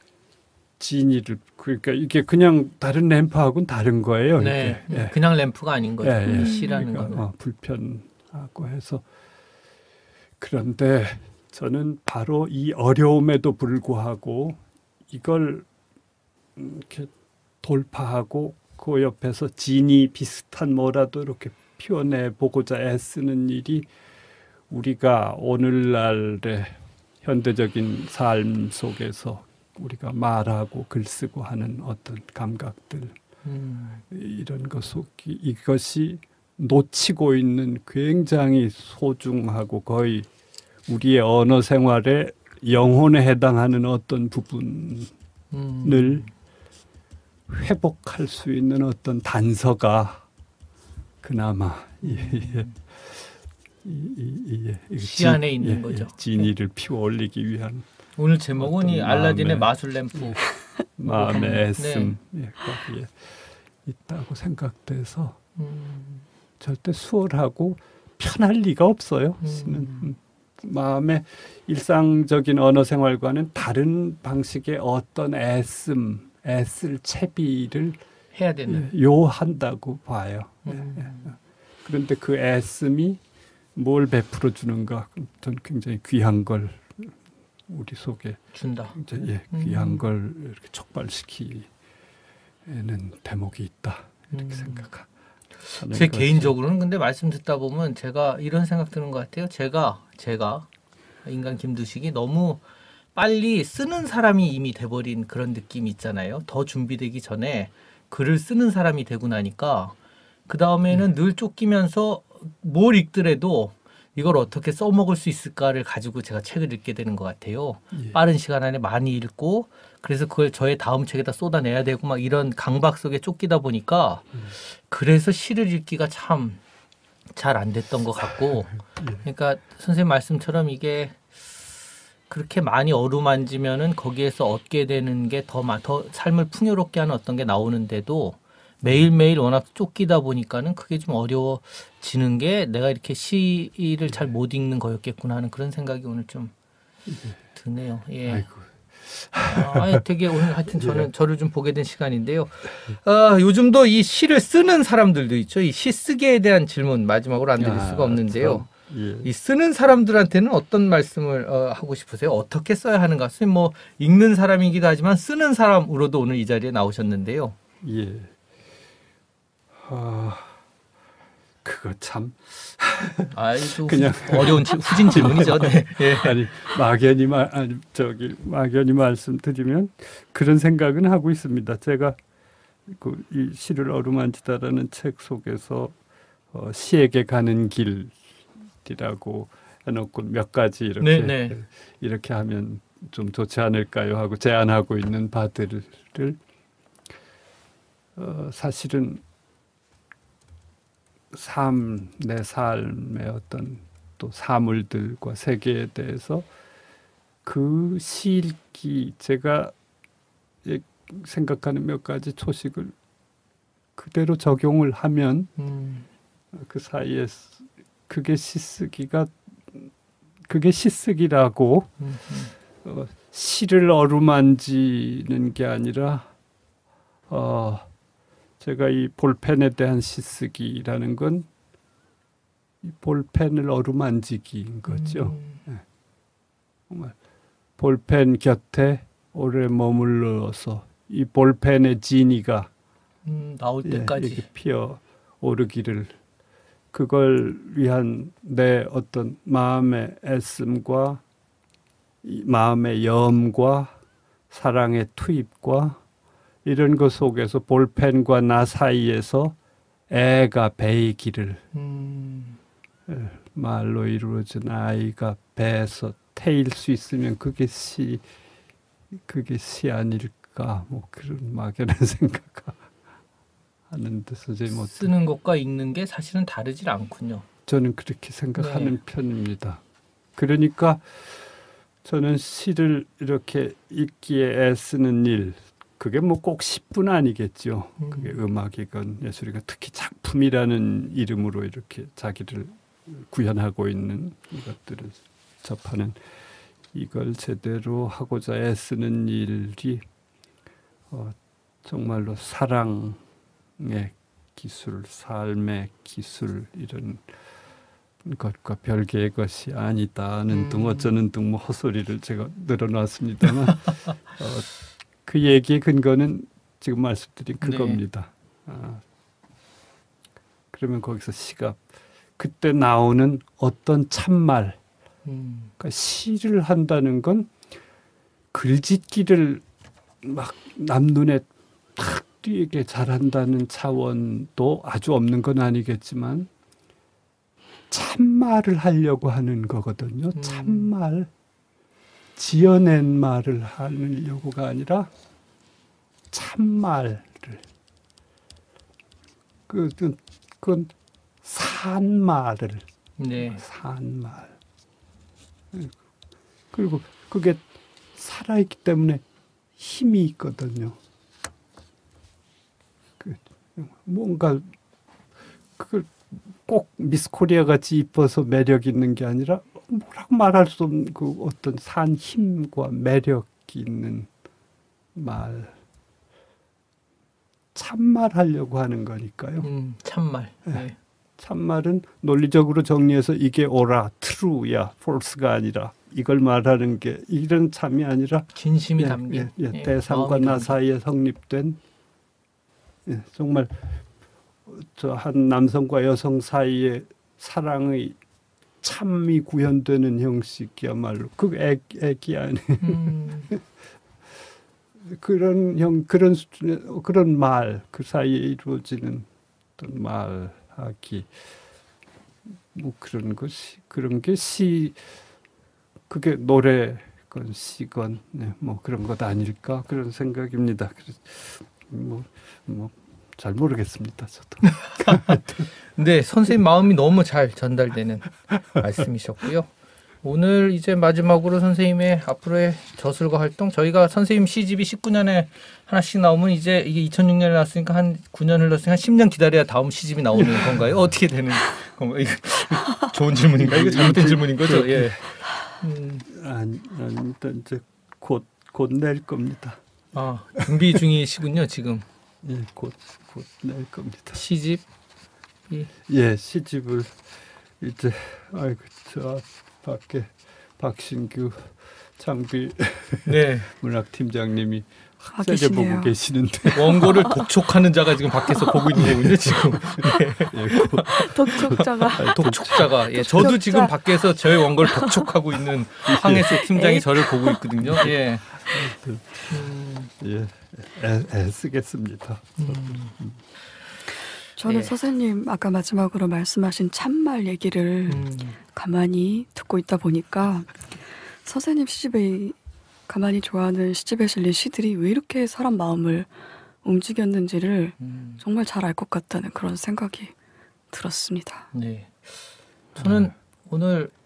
지니를 그러니까 이게 그냥 다른 램프하고는 다른 거예요. 네. 이게. 예. 그냥 램프가 아닌 거죠. 예, 예. 이 시라는 그러니까, 거는. 어, 불편하고 해서 그런데 저는 바로 이 어려움에도 불구하고 이걸 음, 이렇게 돌파하고 그 옆에서 진이 비슷한 뭐라도 이렇게 피워내 보고자 애쓰는 일이 우리가 오늘날의 현대적인 삶 속에서 우리가 말하고 글 쓰고 하는 어떤 감각들 음. 이런 것 속이 이것이 놓치고 있는 굉장히 소중하고 거의 우리의 언어 생활의 영혼에 해당하는 어떤 부분을 음. 회복할 수 있는 어떤 단서가 그나마 이, 음. 이, 이, 시 진- 안에 있는 예, 거죠. 예, 진이를 피워 올리기 위한 오늘 제목은 이 알라딘의 마술 램프. 마음의 네. 애씀 예, 거기에 있다고 생각돼서 음. 절대 수월하고 편할 리가 없어요. 음. 음. 마음의 일상적인 언어 생활과는 다른 방식의 어떤 애씀, 애쓸 채비를 해야 되는. 예, 요한다고 봐요. 예, 음. 예. 그런데 그 애씀이 뭘 베풀어 주는가? 전 굉장히 귀한 걸 우리 속에 준다. 이제 예, 음. 귀한 걸 이렇게 촉발시키는 대목이 있다 이렇게 음. 생각하는 제. 개인적으로는 근데 말씀 듣다 보면 제가 이런 생각 드는 것 같아요. 제가 제가 인간 김두식이 너무 빨리 쓰는 사람이 이미 돼버린 그런 느낌이 있잖아요. 더 준비되기 전에 글을 쓰는 사람이 되고 나니까 그 다음에는 늘 쫓기면서 뭘 읽더라도 이걸 어떻게 써먹을 수 있을까를 가지고 제가 책을 읽게 되는 것 같아요. 예. 빠른 시간 안에 많이 읽고 그래서 그걸 저의 다음 책에다 쏟아내야 되고 막 이런 강박 속에 쫓기다 보니까 그래서 시를 읽기가 참 잘 안 됐던 것 같고 그러니까 선생님 말씀처럼 이게 그렇게 많이 어루만지면은 거기에서 얻게 되는 게 더 더 삶을 풍요롭게 하는 어떤 게 나오는데도 매일매일 워낙 쫓기다 보니까는 그게 좀 어려워 지는 게 내가 이렇게 시를 잘 못 읽는 거였겠구나 하는 그런 생각이 오늘 좀 드네요. 예. 아이고 아, 되게 오늘 하여튼 저는 저를 좀 보게 된 시간인데요. 아, 요즘도 이 시를 쓰는 사람들도 있죠. 이 시 쓰기에 대한 질문 마지막으로 안 드릴 야, 수가 없는데요. 참, 예. 이 쓰는 사람들한테는 어떤 말씀을 어, 하고 싶으세요? 어떻게 써야 하는가? 선생님 뭐 읽는 사람이기도 하지만 쓰는 사람으로도 오늘 이 자리에 나오셨는데요. 예. 아, 그거 참 아이도 그냥- 어려운 지- 후진 질문이죠. 네. 예. 아니 막연히 말 아니 저기 막연히 말씀드리면 그런 생각은 하고 있습니다. 제가 그 이 시를 어루만지다라는 책 속에서 어, 시에게 가는 길이라고 해놓고 몇 가지 이렇게 네, 네. 이렇게 하면 좀 좋지 않을까요 하고 제안하고 있는 바들을 어, 사실은 삶, 내 삶의 어떤 또 사물들과 세계에 대해서 그 시읽기 제가 예, 생각하는 몇 가지 초식을 그대로 적용을 하면 음, 그 사이에 쓰- 그게 시쓰기가 그게 시쓰기라고 음, 음. 어, 시를 어루만지는 게 아니라 어, 제가 이 볼펜에 대한 시쓰기라는 건이 볼펜을 어루만지기인 거죠. 음, 정말 볼펜 곁에 오래 머물러서 이 볼펜의 진이가 음, 나올 예, 때까지. 이렇게 피어 오르기를 그걸 위한 내 어떤 마음의 애씀과 이 마음의 염과 사랑의 투입과 이런 것 속에서 볼펜과 나 사이에서 애가 배의 길을 음, 말로 이루어진 아이가 배에서 태일 수 있으면 그게 시 그게 시 아닐까 뭐 그런 막연한 생각 하는데 선생님 어떤 쓰는 것과 읽는 게 사실은 다르질 않군요. 저는 그렇게 생각하는 네. 편입니다. 그러니까 저는 시를 이렇게 읽기에 애쓰는 일 그게 뭐꼭 시뿐 아니겠죠. 음. 그게 음악이건 예술이건 특히 작품이라는 이름으로 이렇게 자기를 구현하고 있는 이것들을 접하는 이걸 제대로 하고자 애쓰는 일이 어, 정말로 사랑의 기술, 삶의 기술 이런 것과 별개의 것이 아니다는 음. 등 어쩌는 등 뭐 헛소리를 제가 늘어놨습니다만 어, 그 얘기의 근거는 지금 말씀드린 네. 그겁니다. 아, 그러면 거기서 시가 그때 나오는 어떤 참말 음, 그러니까 시를 한다는 건 글짓기를 막 남눈에 탁 띄게 잘한다는 차원도 아주 없는 건 아니겠지만 참말을 하려고 하는 거거든요. 음. 참말. 지어낸 말을 하려고가 아니라 참말을. 그, 그- 그건 산말을, 네. 산말. 그리고 그게 살아있기 때문에 힘이 있거든요. 그 뭔가 그걸 꼭 미스코리아 같이 이뻐서 매력 있는 게 아니라 뭐라고 말할 수 없는 그 어떤 산 힘과 매력이 있는 말. 참말 하려고 하는 거니까요. 음, 참말. 네. 참말은 논리적으로 정리해서 이게 오라, 트루야, 폴스가 아니라 이걸 말하는 게 이런 참이 아니라 진심이 예, 담긴. 예, 예, 예, 대상과 나. 사이에 성립된 예, 정말 저 한 남성과 여성 사이의 사랑의 참이 구현되는 형식이야말로 그 애, 애기 아니 음, 그런 형 그런 수준의 그런 말 그 사이에 이루어지는 어떤 말하기. 뭐 그런 것이 그런 게 시 그게 노래건 시건 네, 뭐 그런 것 아닐까? 그런 생각입니다. 뭐뭐 잘 모르겠습니다. 저도. 네, 선생님 마음이 너무 잘 전달되는 말씀이셨고요. 오늘 이제 마지막으로 선생님의 앞으로의 저술가 활동 저희가 선생님 시집이 19년에 하나씩 나오면 이제 이게 2006년에 나왔으니까 한 9년 흘렀으니까 한 10년 기다려야 다음 시집이 나오는 건가요? 어떻게 되는 건가요? 이거 좋은 질문인가요? 이거 잘못된 질문인 거죠? 예. 음, 아니, 아니 일단 이제 곧 곧 낼 겁니다. 아, 준비 중이시군요, 지금. 예, 곧곧낼 겁니다. 시집. 예, 시집을 이제 아이고 저 밖에 박신규 장비 네. 문학팀장님이 아, 학생제 보고. 계시는데 원고를 독촉하는 자가 지금 밖에서 보고 있는 거군요, 지금. 예, 곧 독촉자가 독촉자가 예, 저도 독촉자. 지금 밖에서 저의 원고를 독촉하고 있는 황혜수 팀장이 에이. 저를 보고 있거든요. 예. 음, 예, 애, 애쓰겠습니다. 저는 예. 선생님 아까 마지막으로 말씀하신 참말 얘기를 음, 가만히 듣고 있다 보니까 선생님 시집에 가만히 좋아하는 시집에 실린 시들이 왜 이렇게 사람 마음을 움직였는지를 음, 정말 잘 알 것 같다는 그런 생각이 들었습니다. 네. 저는 오늘